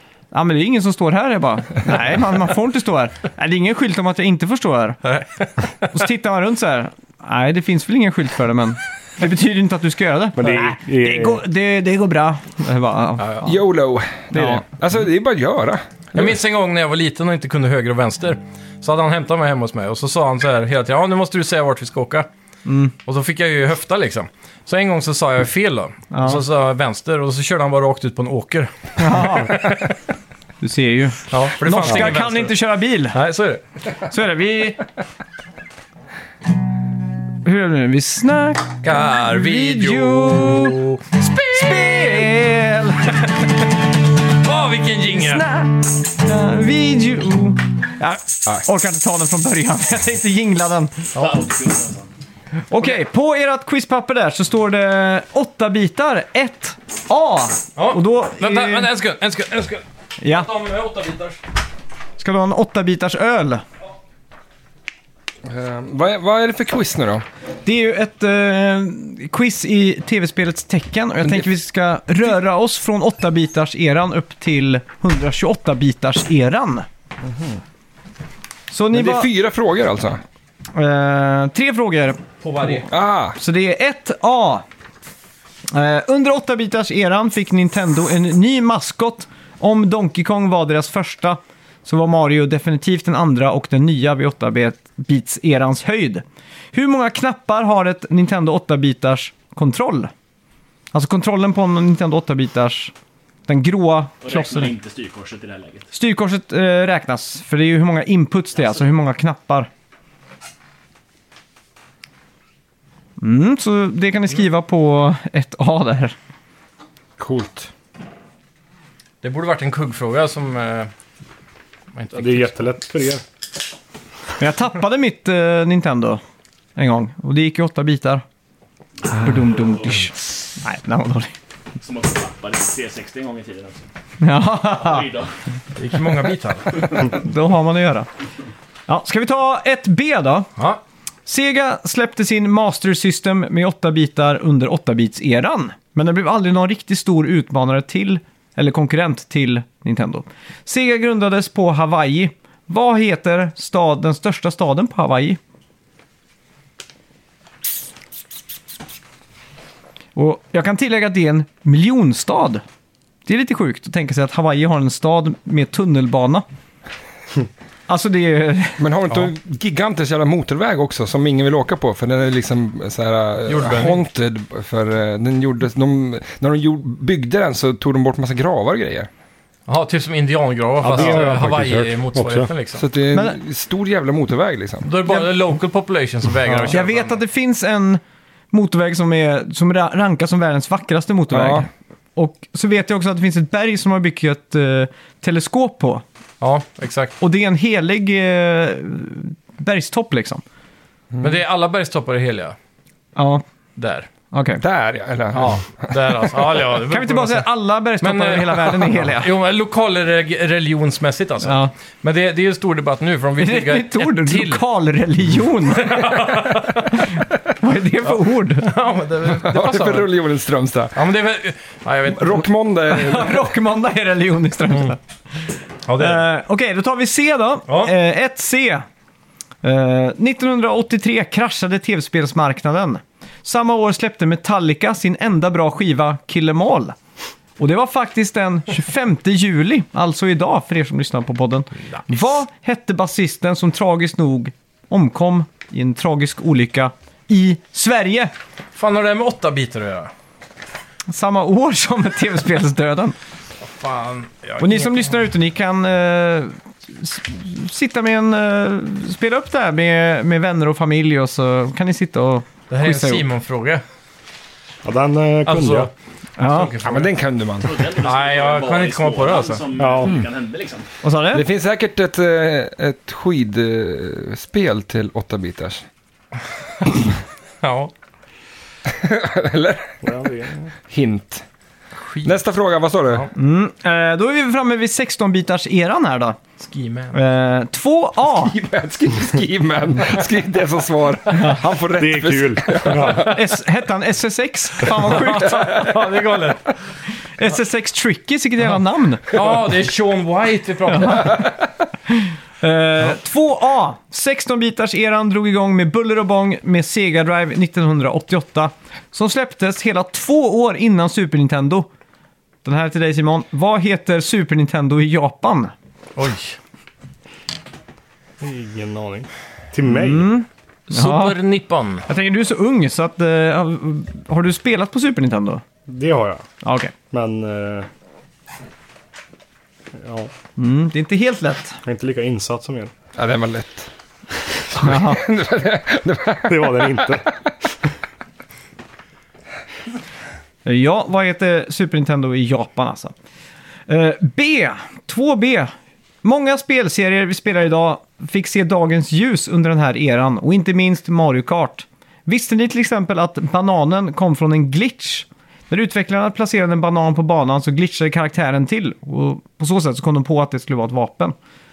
ja men det är ingen som står här. Jag bara, nej man, man får inte stå här. Nej, det är ingen skylt om att jag inte får stå här. Och så tittar man runt så här. nej det finns väl ingen skylt för det men det betyder inte att du ska göra det. Men det, Nej, är- det, går, det, det går bra. Jag bara, ja. YOLO, det är Ja. det. Alltså det är bara att göra. Jag minns en gång när jag var liten och inte kunde höger och vänster. Så hade han hämtat mig hemma hos mig och så sa han så här hela tiden, ja nu måste du säga vart vi ska åka. Och så fick jag ju höfta liksom. Så en gång så sa jag fel då. Ja. Så sa jag vänster och så körde han bara rakt ut på en åker. Du ser ju. Ja, för det fanns Norskar ingen kan vänster. inte köra bil. Nej, så är det. Så är det. Vi... Hur är det nu? Vi snackar Kar video. Video. spel. Åh, vilken jingel! Snacka video. Jag orkar inte ta den från början. Jag tänkte jingla den. Okej, på ert quizpapper där så står det åtta bitar. 1 A. Ja. Och då... är- Vänta, vänta, en sekund, en sekund, en sekund. Ja. Ta med åtta bitars. Ska du ha en åtta bitars öl? Eh, vad, är, vad är det för quiz nu då? Det är ju ett eh, quiz i tv-spelets tecken och jag tänker vi ska röra oss från 8-bitars-eran upp till 128-bitars-eran. Så ni Mhm. Men det är var... fyra frågor alltså? eh, tre frågor. På varje. Ah, Så det är 1A. Eh, under 8-bitars-eran fick Nintendo en ny maskot. Om Donkey Kong var deras första så var Mario definitivt den andra och den nya vid 8-bits-erans höjd. Hur många knappar har ett Nintendo 8-bitars kontroll? Alltså kontrollen på en Nintendo 8-bitars, den gråa Och räknar klossen. inte styrkorset i det här läget. Styrkorset eh, räknas, för det är ju hur många inputs det är, alltså hur många knappar. Mm, så det kan ni skriva på ett A där. coolt. Det borde varit en kuggfråga som... Eh, man inte Ja, fick. det är jättelätt för er. Men jag tappade mitt eh, Nintendo en gång och det gick i åtta bitar. Badum, dum, dish. Nej, den var dålig. Som också tappade 360 en gång i tiden. Alltså. Ja, Oj då. Det gick många bitar. då har man att göra. Ja, ska vi ta ett B då? Ja. Sega släppte sin Master System med 8 bitar under 8-bits-eran. Men den blev aldrig någon riktigt stor utmanare till, eller konkurrent till, Nintendo. Sega grundades på Hawaii. Vad heter stad, den största staden på Hawaii? Och jag kan tillägga att det är en miljonstad. Det är lite sjukt att tänka sig att Hawaii har en stad med tunnelbana. Alltså det är... Men har du inte en gigantisk jävla motorväg också som ingen vill åka på för den är liksom så här eh, Jordbävning. haunted. För eh, den gjordes, de, när de gjord, byggde den så tog de bort massa gravar och grejer. Jaha, typ som indiangravar Ja, fast det har jag faktiskt Hawaii-motsvarigheten hört liksom. Så att det är en Men- stor jävla motorväg liksom. Då är det bara local population som vägrar att köra Jag vet att det finns en motorväg som, är, som ra- rankas som världens vackraste motorväg. Ja. Och så vet jag också att det finns ett berg som har byggt ett eh, teleskop på. Ja, exakt. Och det är en helig eh, bergstopp liksom. Men det är alla bergstoppar är heliga. Ja, Där. okej. Där ja, eller? Ja, där alltså. Ja, ja, det beror Kan vi på inte bara vad säga att alla bergstoppar Men, eh, i hela världen är heliga? Jo, men lokal reg- religionsmässigt alltså. Ja. Men det, det är ju en stor debatt nu för de vill Det bygga är ett, ett ord, ett till. lokalreligion. Vad är det för ord? Ja, men det, det Vad är det passar för väl. rulle i Strömstad? Ja, men det är väl... Ja, jag vet inte. Rockmåndag är- Rockmåndag är religion i Strömstad. Ja, det är det. Eh, Okej, då tar vi C då. Ja. Eh, 1C. Eh, 1983 kraschade tv-spelsmarknaden. Samma år släppte Metallica sin enda bra skiva, Kill Em All. Och det var faktiskt den 25 juli, alltså idag för er som lyssnar på podden. Vad hette basisten som tragiskt nog omkom i en tragisk olycka i Sverige? Fan, har det här med åtta bitar att göra? Samma år som tv-spelsdöden. Fan. jag- Och ni som lyssnar ute, ni kan eh, s- sitta med en... eh, spela upp det här med, med vänner och familj och så kan ni sitta och... Det här är en Quizza ihop. Simon-fråga. Ja, den eh, kunde jag. Alltså, Ja. tråkig Ja, fråga. men den kunde man. trodde ändå det skulle Nej, jag vara en bar kan i inte komma på det, Småland alltså. Som Ja. ja. kan hända liksom. Vad sa Det du? finns säkert ett, eh, ett skidspel till 8-bitars. Ja. Eller? Ja, det- Hint. Nästa fråga, vad sa du? Ja. Mm, eh, då är vi framme vid 16-bitars-eran här då. Ski-man. Eh, 2A. Skivman, skriv Skivman. Skriv det som svar. Han får rätt. Det är för- kul. S- Hette han SSX? Fan vad sjukt. Ja, det är galet. SSX Tricky, vilket jävla namn. Ja, det är Sean White vi pratar om. Eh, 2A. 16-bitars-eran drog igång med buller och bång med Sega Drive 1988. Som släpptes hela två år innan Super Nintendo. Den här är till dig Simon. Vad heter Super Nintendo i Japan? Oj. Ingen aning. Till mig? Mm. Super Nippon. Jag tänker, du är så ung så att... eh, har du spelat på Super Nintendo? Det har jag. Ja, okej. Men... Eh, ja, Mm, det är inte helt lätt. jag är inte lika insatt som er. Ja, den var lätt. Det var den inte. Eh, Ja, vad heter Super Nintendo i Japan alltså? Eh, B. 2B. Många spelserier vi spelar idag fick se dagens ljus under den här eran och inte minst Mario Kart. Visste ni till exempel att bananen kom från en glitch? När utvecklarna placerade en banan på banan så glitchade karaktären till och på så sätt så kom de på att det skulle vara ett vapen.